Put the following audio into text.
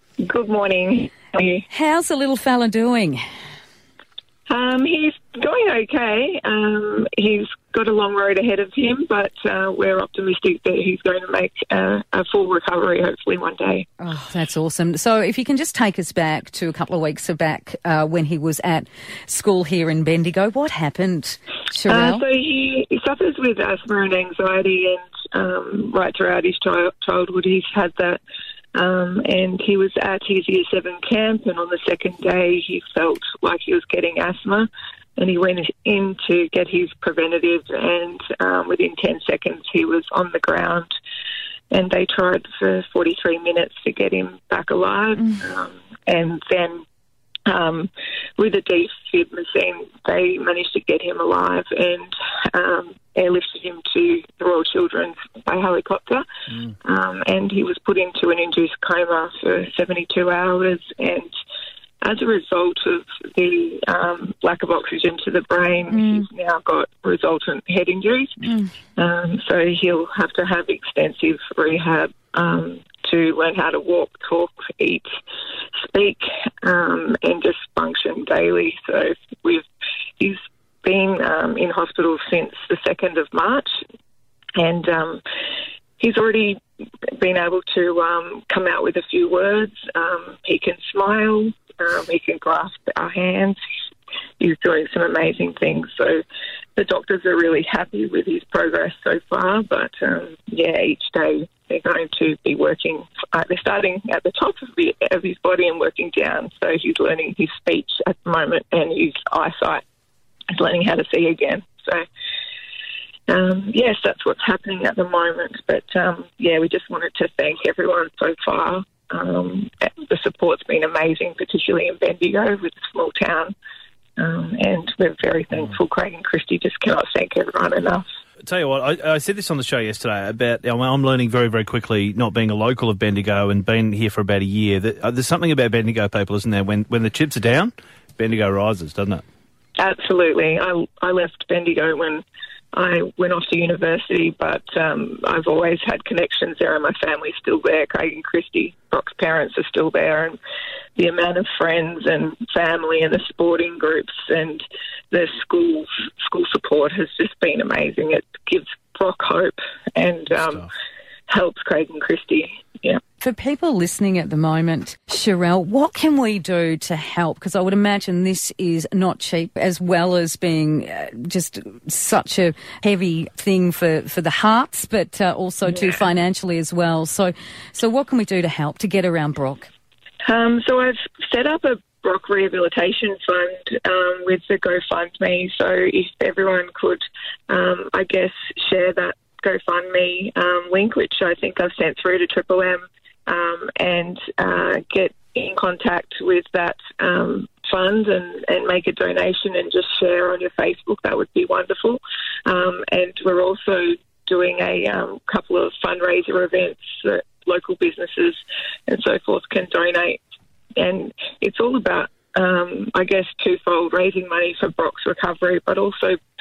Good morning. How How's the little fella doing? Um, he's going okay. Um, he's got a long road ahead of him, but uh, we're optimistic that he's going to make a, a, full recovery hopefully one day. Oh, that's awesome. So, if you can just take us back to a couple of weeks back uh, when he was at school here in Bendigo, what happened, Sherelle? Uh, so, he, he, suffers with asthma and anxiety, and um, right throughout his childhood, he's had that. Um, and he was at his year seven camp, and on the second day, he felt like he was getting asthma, and he went in to get his preventative, and um, within 10 seconds, he was on the ground. And they tried for 43 minutes to get him back alive, mm. um, and then um, with a defib machine, they managed to get him alive and um, airlifted him to the Royal Children's by helicopter. Mm. Um, and he was put into an for 72 hours. And as a result of the um, lack of oxygen to the brain, mm. he's now got resultant head injuries. Mm. Um, so he'll have to have extensive rehab um, to learn how to walk, talk, eat, speak, um, and just function daily. So we've he's been um, in hospital since the second of March, and um, he's already been able to um, come out with a few words. Um, he can smile. Um, he can grasp our hands. He's doing some amazing things. So the doctors are really happy with his progress so far. But um, yeah, each day they're going to be working. Uh, they're starting at the top of, the, of his body and working down. So he's learning his speech at the moment and his eyesight. He's learning how to see again. So. Um, yes, that's what's happening at the moment. But um, yeah, we just wanted to thank everyone so far. Um, the support's been amazing, particularly in Bendigo with a small town. Um, and we're very thankful. Craig and Christy just cannot thank everyone enough. Tell you what, I, I, said this on the show yesterday about I'm learning very, very quickly, not being a local of Bendigo and being here for about a year, that uh, there's something about Bendigo people, isn't there? When when the chips are down, Bendigo rises, doesn't it? Absolutely. I I left Bendigo when I went off to university, but um, I've always had connections there, and my family's still there. Craig and Christy, Brock's parents are still there, and the amount of friends and family and the sporting groups and the school school support has just been amazing. It gives Brock hope and um, helps Craig and Christy. For people listening at the moment, Sherelle, what can we do to help? Because I would imagine this is not cheap, as well as being uh, just such a heavy thing for, for the hearts, but uh, also yeah. too financially as well. So, so what can we do to help to get around Brock? Um, so I've set up a Brock Rehabilitation Fund um, with the GoFundMe. So if everyone could, um, I guess, share that GoFundMe um, link, which I think I've sent through to Triple M, um, and uh, get in contact with that um, fund and, and make a donation and just share on your Facebook, that would be wonderful. Um, and we're also doing a um, couple of fundraiser events that local businesses and so forth can donate. And it's all about, um, I guess, twofold raising money for Brock's recovery, but also